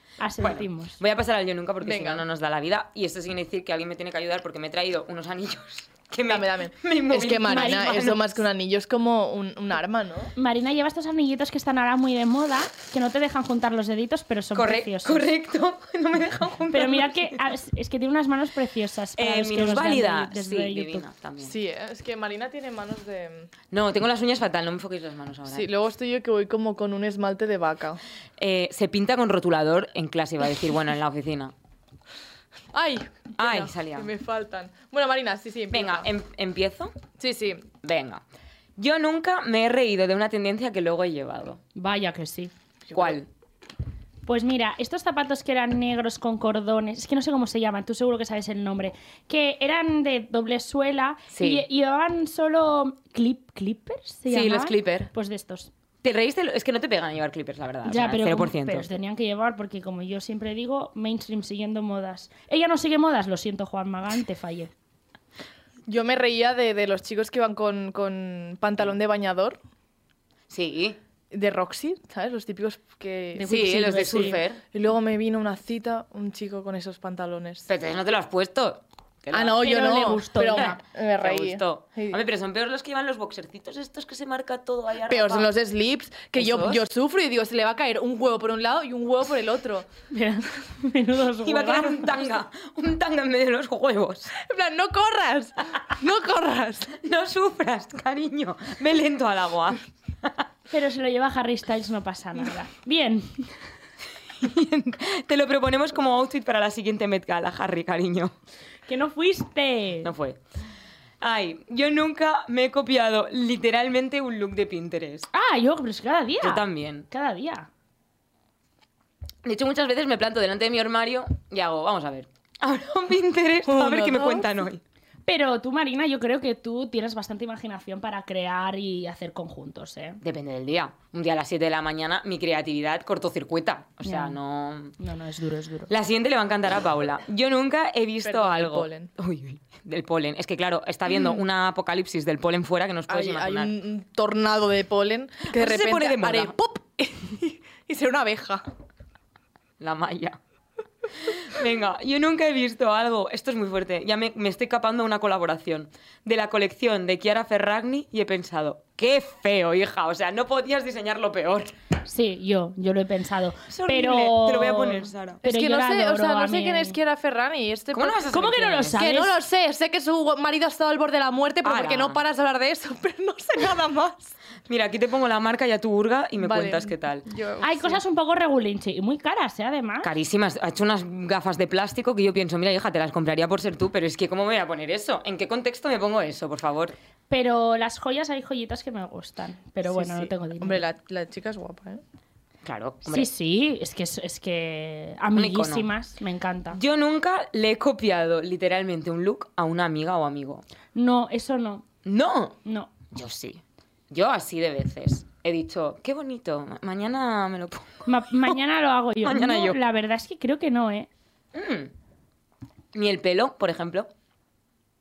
Asentimos. bueno, voy a pasar al yo nunca porque si Venga. no, no nos da la vida. Y esto significa decir que alguien me tiene que ayudar porque me he traído unos anillos. Que me, Dame, dame. me Es que inmovilizan Marina, las eso manos. más que un anillo es como un, un arma, ¿no? Marina lleva estos anillitos que están ahora muy de moda, que no te dejan juntar los deditos, pero son Corre- preciosos. correcto, no me dejan juntar. Pero mirad los- que ah, es- es que tiene unas manos preciosas. Para Eh, los que nos vean minusválida. de- Sí, desde YouTube. divina también. Sí, ¿eh? es que Marina tiene manos de... No, tengo las uñas fatal, no me enfoquéis las manos ahora. Sí, eh. luego estoy yo que voy como con un esmalte de vaca. Eh, se pinta con rotulador en clase, iba a decir, bueno, en la oficina. ¡Ay! Ay, Espera, salía. Que me faltan. Bueno, Marina, sí, sí. Venga, empieza. em- empiezo. Sí, sí. Venga. Yo nunca me he reído de una tendencia que luego he llevado. Vaya que sí. ¿Cuál? Pues mira, estos zapatos que eran negros con cordones, es que no sé cómo se llaman, tú seguro que sabes el nombre, que eran de doble suela Sí. y llevaban solo clip, clippers, ¿se Sí, llamaban? los clipper. Pues de estos. ¿Te reíste? Es que no te pegan llevar clippers, la verdad. o ya, sea, pero, como- 0%. pero os tenían que llevar porque, como yo siempre digo, mainstream siguiendo modas. Ella no sigue modas, lo siento, Juan Magán, te fallé. Yo me reía de, de los chicos que iban con, con pantalón de bañador, Sí. de Roxy, ¿sabes? Los típicos que... De Sí, Quicksilver, los de sí. surfer. Y luego me vino una cita, un chico con esos pantalones. Pero entonces no te lo has puesto. Te lo ah, has- no, yo pero no. le gustó. Pero Ya. me Te reí. gustó. Sí. Hombre, pero son peores los que llevan los boxercitos estos que se marca todo ahí arriba. Peor son los slips, que yo, ¿Esos? yo sufro y digo, se le va a caer un huevo por un lado y un huevo por el otro. Menudos Iba a quedar huevazos. un tanga. Un tanga en medio de los huevos. En plan, no corras, no corras. No sufras, cariño. Ve lento al agua. Pero se lo lleva Harry Styles, no pasa nada. Bien. Te lo proponemos como outfit para la siguiente Met Gala, Harry, cariño. Que no fuiste. No fue. Ay, yo nunca me he copiado literalmente un look de Pinterest. Ah, yo, pero es cada día. Yo también. Cada día. De hecho, muchas veces me planto delante de mi armario y hago, vamos a ver, abro un Pinterest a ver Uno, qué me dos. cuentan hoy. Pero tú, Marina, yo creo que tú tienes bastante imaginación para crear y hacer conjuntos, ¿eh? Depende del día. Un día a las 7 de la mañana mi creatividad cortocircuita. O sea, Ya. no... No, no, es duro, es duro. La siguiente le va a encantar a Paula. Yo nunca he visto Perdón, del algo... polen. Mm. Uy, uy, del polen. Es que claro, está viendo una apocalipsis del polen fuera que nos puedes Hay, hay imaginar. un un tornado de polen que de Ahora se repente pone de moda. haré pop y será una abeja. La malla. Venga, yo nunca he visto algo, esto es muy fuerte, ya me, me estoy capando una colaboración de la colección de Chiara Ferragni y he pensado, qué feo, hija, o sea, no podías diseñar lo peor. Sí, yo, yo lo he pensado. Es horrible. Pero... Te lo voy a poner, Sara. Pero es que yo no la sé, o adoro sea, a no sé mi- quién es Kiara Ferrani. Este ¿Cómo no vas a ¿Cómo que no lo quién es? sabes? Que no lo sé, sé que su marido ha estado al borde de la muerte, pero Ara. porque no paras de hablar de eso, pero no sé nada más. eh? Mira, aquí te pongo la marca y a tu urga y me Vale. cuentas qué tal. Yo- Hay cosas un poco regulinchi y muy caras, ¿eh? Además. Carísimas, ha hecho unas gafas de plástico que yo pienso, mira, hija, te las compraría por ser tú, pero es que ¿cómo me voy a poner eso? ¿En qué contexto me pongo eso, por favor? Pero las joyas, hay joyitas que me gustan. Pero Sí, bueno, sí. no tengo dinero. Hombre, la, la chica es guapa, ¿eh? Claro, hombre. Sí, sí, es que, es- es que icono. amiguísimas, me encanta. Yo nunca le he copiado literalmente un look a una amiga o amigo. No, eso no, No, no. Yo sí. Yo así de veces. He dicho, qué bonito, ma- mañana me lo pongo. Ma- mañana lo hago yo. Mañana No, yo. La verdad es que creo que no, ¿eh? Ni el pelo, por ejemplo.